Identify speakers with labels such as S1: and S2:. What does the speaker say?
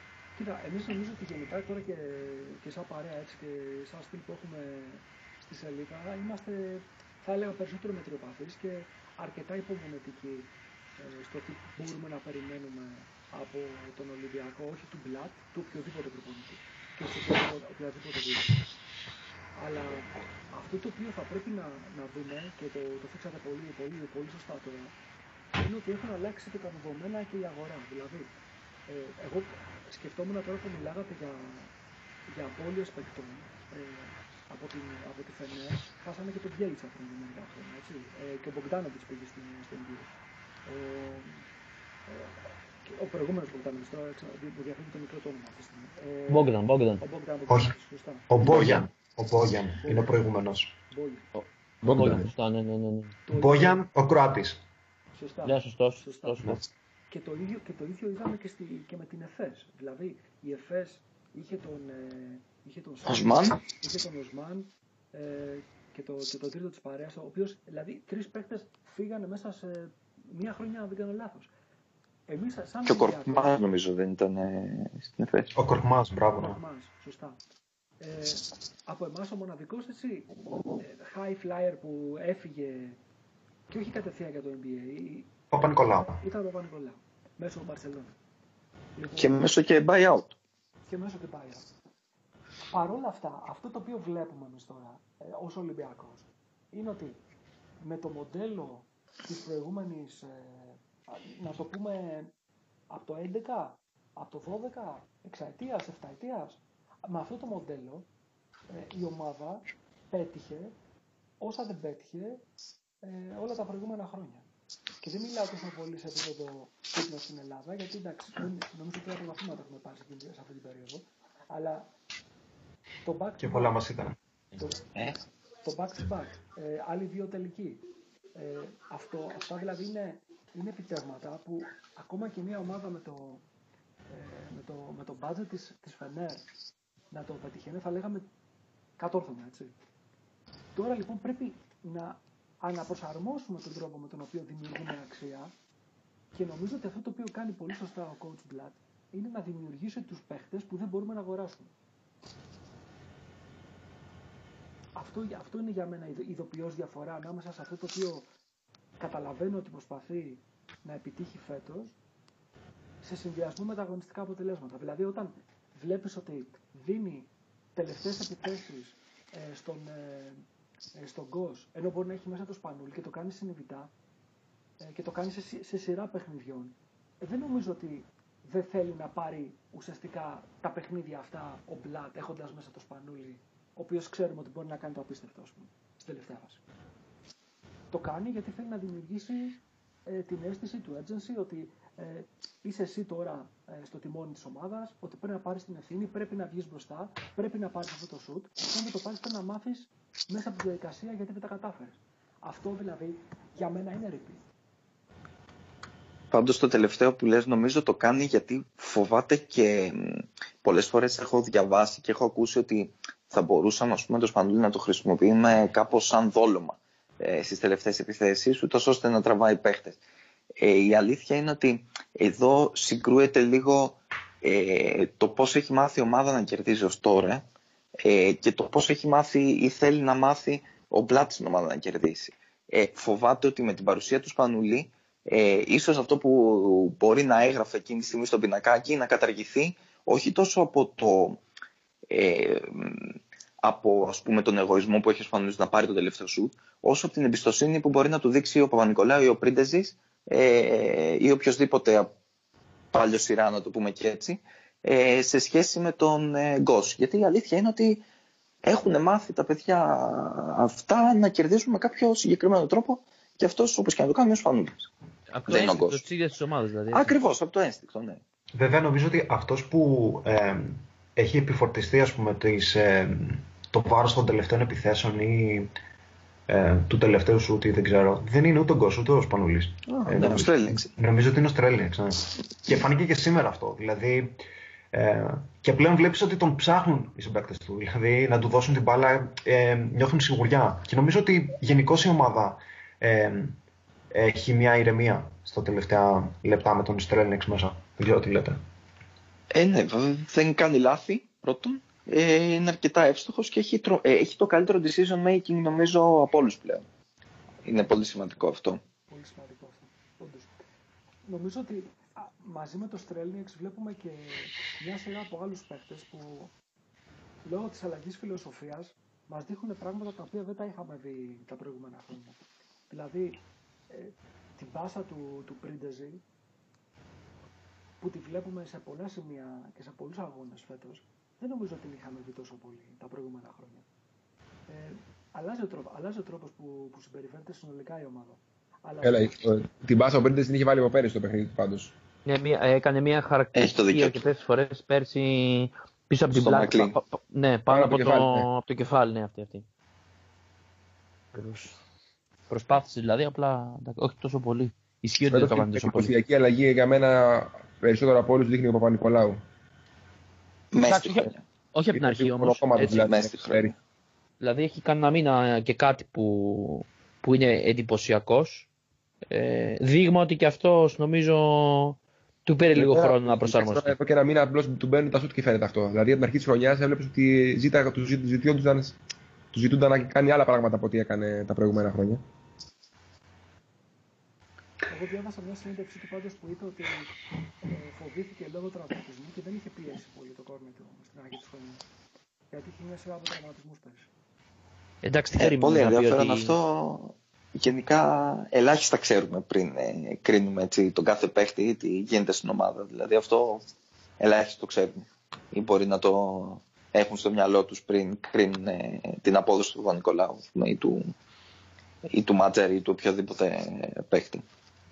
S1: κοίτα, εμείς νομίζω ότι γενικά τώρα και, και σαν παρέα έτσι και σαν στυλ που έχουμε στη σελίδα είμαστε, θα έλεγα, περισσότερο μετριοπαθείς και αρκετά υπομονετικοί ε, στο τι μπορούμε να περιμένουμε από τον Ολυμπιακό, όχι του Μπλατ, του οποιοδήποτε προπονητή και σε οποιαδήποτε βίντεο. Αλλά αυτό το οποίο θα πρέπει να, να δούμε και το, το θίξατε πολύ, πολύ, πολύ σωστά τώρα είναι ότι έχουν αλλάξει και τα δεδομένα και η αγορά. Δηλαδή, ε, εγώ σκεφτόμουν τώρα που μιλάγατε για, για απώλειες παικτών ε, από, την, από τη Φενέρ, χάσαμε και τον Μπιέλτσα πριν από μερικά χρόνια, έτσι. Ε, και ο Μπογκδάνοβιτς πήγε στην, στην Ο, ε, ο προηγούμενος Μπογκδάνοβιτς, τώρα μου διαφεύγει το μικρό το όνομα αυτή τη στιγμή.
S2: Μπόγκδαν, Μπόγκδαν.
S1: Ο Μπογκδάν,
S3: Όχι. Ο Μπόγιαν. Ο Μπόγιαν είναι ο προηγούμενος.
S2: Μπόγιαν, σωστά, ναι, ναι, ναι.
S3: Μπόγιαν, ο Κροάτης.
S1: Σωστά.
S2: Ναι, σωστός.
S1: Σωστά. Και το, ίδιο, και το ίδιο είδαμε και, στη, και με την ΕΦΕΣ. Δηλαδή, η ΕΦΕΣ είχε τον, ε, είχε τον
S4: Οσμάν,
S1: είχε τον Οσμάν ε, και, το, και το τρίτο της παρέας, ο οποίος, δηλαδή, τρεις παίχτες φύγανε μέσα σε μία χρονιά, αν δεν κάνω λάθος. Εμείς, σαν
S4: και ο Κορκμάς νομίζω δεν ήταν ε, στην ΕΦΕΣ.
S3: Ο Κορκμάς, μπράβο.
S1: Ο Κορκμάς, σωστά. Ε, από εμάς ο μοναδικός έτσι, ε, high flyer που έφυγε και όχι κατευθείαν για το NBA.
S3: Ο Παπα-Νικολάου.
S1: Ήταν ο Παπα-Νικολάου. Μέσω του Μπαρσελόνα.
S4: Λοιπόν, και μέσω και buyout.
S1: Και μέσω και buyout. Παρ' όλα αυτά, αυτό το οποίο βλέπουμε εμείς τώρα ε, ως Ολυμπιακός είναι ότι με το μοντέλο της προηγούμενης, ε, να το πούμε, από το 11, από το 12, εξαετίας, εφταετίας, με αυτό το μοντέλο ε, η ομάδα πέτυχε όσα δεν πέτυχε ε, όλα τα προηγούμενα χρόνια. Και δεν μιλάω τόσο πολύ σε επίπεδο τίτλο στην Ελλάδα, γιατί εντάξει, νομίζω ότι τρία βαθμήματα έχουμε πάρει σε αυτή την περίοδο. Αλλά το back
S3: Και πολλά μας ήταν.
S1: Το,
S4: ε;
S1: το back to back. Ε, άλλοι δύο τελικοί. Ε, αυτό, αυτά δηλαδή είναι, είναι επιτεύγματα που ακόμα και μια ομάδα με το, ε, με το, με το budget της, της Φενέρ να το πετυχαίνει, θα λέγαμε κατόρθωμα, έτσι. Τώρα λοιπόν πρέπει να αναπροσαρμόσουμε τον τρόπο με τον οποίο δημιουργούμε αξία και νομίζω ότι αυτό το οποίο κάνει πολύ σωστά ο coach Blatt είναι να δημιουργήσει τους παίχτες που δεν μπορούμε να αγοράσουμε. Αυτό, αυτό είναι για μένα η ειδοποιώς διαφορά ανάμεσα σε αυτό το οποίο καταλαβαίνω ότι προσπαθεί να επιτύχει φέτος σε συνδυασμό με τα αγωνιστικά αποτελέσματα. Δηλαδή όταν βλέπεις ότι δίνει τελευταίες επιθέσεις ε, στον, ε, ε, στον Γκος, ενώ μπορεί να έχει μέσα το σπανούλ και το κάνει συνειδητά ε, και το κάνει σε, σε σειρά παιχνιδιών, ε, δεν νομίζω ότι δεν θέλει να πάρει ουσιαστικά τα παιχνίδια αυτά ο Μπλατ έχοντας μέσα το σπανούλι, ο οποίος ξέρουμε ότι μπορεί να κάνει το απίστευτο, ας πούμε, στην τελευταία φάση. Το κάνει γιατί θέλει να δημιουργήσει ε, την αίσθηση του urgency ότι ε, είσαι εσύ τώρα ε, στο τιμόνι της ομάδας, ότι πρέπει να πάρεις την ευθύνη, πρέπει να βγεις μπροστά, πρέπει να πάρεις αυτό το shoot και αν δεν το πάρεις πρέπει να μάθεις μέσα από τη διαδικασία γιατί δεν τα κατάφερες. Αυτό δηλαδή για μένα είναι repeat.
S4: Πάντως το τελευταίο που λες νομίζω το κάνει γιατί φοβάται και μ, πολλές φορές έχω διαβάσει και έχω ακούσει ότι θα μπορούσαν ας πούμε, το Σπανούλη να το χρησιμοποιούμε κάπως σαν δόλωμα ε, στις τελευταίες επιθέσεις, ούτως ώστε να τραβάει παίχτες. Ε, η αλήθεια είναι ότι εδώ συγκρούεται λίγο ε, το πώς έχει μάθει η ομάδα να κερδίζει ως τώρα ε, και το πώς έχει μάθει ή θέλει να μάθει ο Μπλάτ στην ομάδα να κερδίσει. Ε, φοβάται ότι με την παρουσία του Σπανούλη ε, ίσως αυτό που μπορεί να έγραφε εκείνη τη στιγμή στο πινακάκι να καταργηθεί όχι τόσο από το ε, από ας πούμε τον εγωισμό που έχει ο Σπανούλης να πάρει το τελευταίο σουτ όσο από την εμπιστοσύνη που μπορεί να του δείξει ο Παπα-Νικολάου ή ο Πρίντεζης ε, ή οποιοδήποτε παλιό σειρά να το πούμε και έτσι ε, σε σχέση με τον ε, Γκος. Γιατί η αλήθεια είναι ότι έχουν μάθει τα παιδιά αυτά να κερδίζουν με κάποιο συγκεκριμένο τρόπο και αυτός όπως και να το κάνει ο Σπανούλης.
S2: Από το
S4: Δεν είναι ο
S2: ένστικτο
S4: Γκος.
S2: της ίδιας της ομάδας δηλαδή.
S4: Ακριβώς, από το ένστικτο, ναι.
S3: Βέβαια νομίζω ότι αυτός που ε, έχει επιφορτιστεί ας πούμε τις, ε, το βάρος των τελευταίων επιθέσεων ή ε, του τελευταίου σούτ ή δεν ξέρω, δεν είναι ούτε ο Γκος ούτε ο Σπανούλης.
S4: Ε, ναι, ο Στρέλινγκς.
S3: Νομίζω ότι είναι ο Στρέλινγκς, ναι. Και φάνηκε και σήμερα αυτό. Δηλαδή, ε, και πλέον βλέπεις ότι τον ψάχνουν οι συμπαίκτες του. Δηλαδή, να του δώσουν την μπάλα, ε, νιώθουν σιγουριά. Και νομίζω ότι γενικώς η ομάδα ε, έχει μια ηρεμία στα τελευταία λεπτά με τον Στρέλινγκς μέσα. Δεν ξέρω τι λέτε.
S4: Ε, ναι, βέβαια, δεν κάνει λάθη πρώτον. Ε, είναι αρκετά εύστοχος και έχει, τρο- ε, έχει το καλύτερο decision making νομίζω από όλους πλέον. Είναι πολύ σημαντικό αυτό.
S1: Πολύ σημαντικό αυτό. Όντως. Νομίζω ότι α, μαζί με το Στρέλνιεξ βλέπουμε και μια σειρά από άλλους παίχτες που λόγω της αλλαγής φιλοσοφίας μας δείχνουν πράγματα τα οποία δεν τα είχαμε δει τα προηγούμενα χρόνια. Δηλαδή, ε, την πάσα του, του Πρίντεζη που τη βλέπουμε σε πολλά σημεία και σε πολλούς αγώνες φέτος δεν νομίζω ότι την είχαμε δει τόσο πολύ τα προηγούμενα χρόνια. Ε, αλλάζει, ο τρόπο, αλλάζει ο τρόπος που, που συμπεριφέρεται συνολικά η ομάδα. Αλλά
S5: Έλα, ε, την πάσα ο Μπρίντε την είχε βάλει από πέρυσι στο παιχνίδι του πάντως.
S2: Ναι, μια, έκανε μια
S4: Έχει το
S2: χαρακτηριστική
S4: δίκιο του.
S2: αρκετές φορές πέρσι πίσω από την
S4: Στο
S2: πλάτη.
S4: Μακλίν.
S2: πα- πα- ναι, πάνω από,
S5: από
S2: το,
S5: το κεφάλι, ναι.
S2: από το κεφάλι, ναι, αυτή. αυτή. Ακριβώς. Προσπάθησε δηλαδή, απλά εντάξει, όχι τόσο πολύ. Ισχύει ότι δεν το έκανε
S5: η
S2: τόσο πολύ.
S5: εντυπωσιακή αλλαγή για μένα περισσότερο από όλους δείχνει ο Παπα-Νικολάου.
S4: Μέσα
S2: Εντάξει,
S4: στη
S2: όχι-
S4: χρονιά.
S2: Όχι από την αρχή όμως.
S5: Μονοκόμματο δηλαδή.
S4: μέσα στη
S5: ξέρει.
S4: χρονιά.
S2: Δηλαδή έχει κανένα μήνα και κάτι που, που είναι εντυπωσιακός. Ε, δείγμα ότι και αυτός νομίζω του πήρε λίγο
S5: Βέβαια,
S2: χρόνο να
S5: εντάξει,
S2: προσαρμοστεί.
S5: τώρα Εδώ και ένα μήνα απλώς του μπαίνουν τα σουτ και φαίνεται αυτό. Δηλαδή από την αρχή της χρονιάς έβλεπες ότι ζήτα, του, ζη- ζητιόντουσαν, του ζητούνταν να κάνει άλλα πράγματα από ό,τι έκανε τα προηγούμενα χρόνια.
S1: Εγώ διάβασα μια συνέντευξή του πάντως που είπε ότι ε, φοβήθηκε λόγω τραυματισμού και δεν είχε πιέσει πολύ το κόρνο του στην αρχή της χρονιάς. Γιατί είχε μια σειρά από τραυματισμούς πέρυσι.
S2: Εντάξει, τι
S4: Ε,
S2: περίμενε
S4: πολύ
S2: να πει
S4: ενδιαφέρον
S2: ότι...
S4: αυτό. Γενικά, ελάχιστα ξέρουμε πριν ε, κρίνουμε έτσι, τον κάθε παίχτη τι γίνεται στην ομάδα. Δηλαδή, αυτό ελάχιστο το ξέρουμε. Ή μπορεί να το έχουν στο μυαλό τους πριν κρίνουν ε, την απόδοση του Παπα-Νικολάου ας πούμε, ή του, ή του Μάτζερ ή του οποιοδήποτε παίχτη.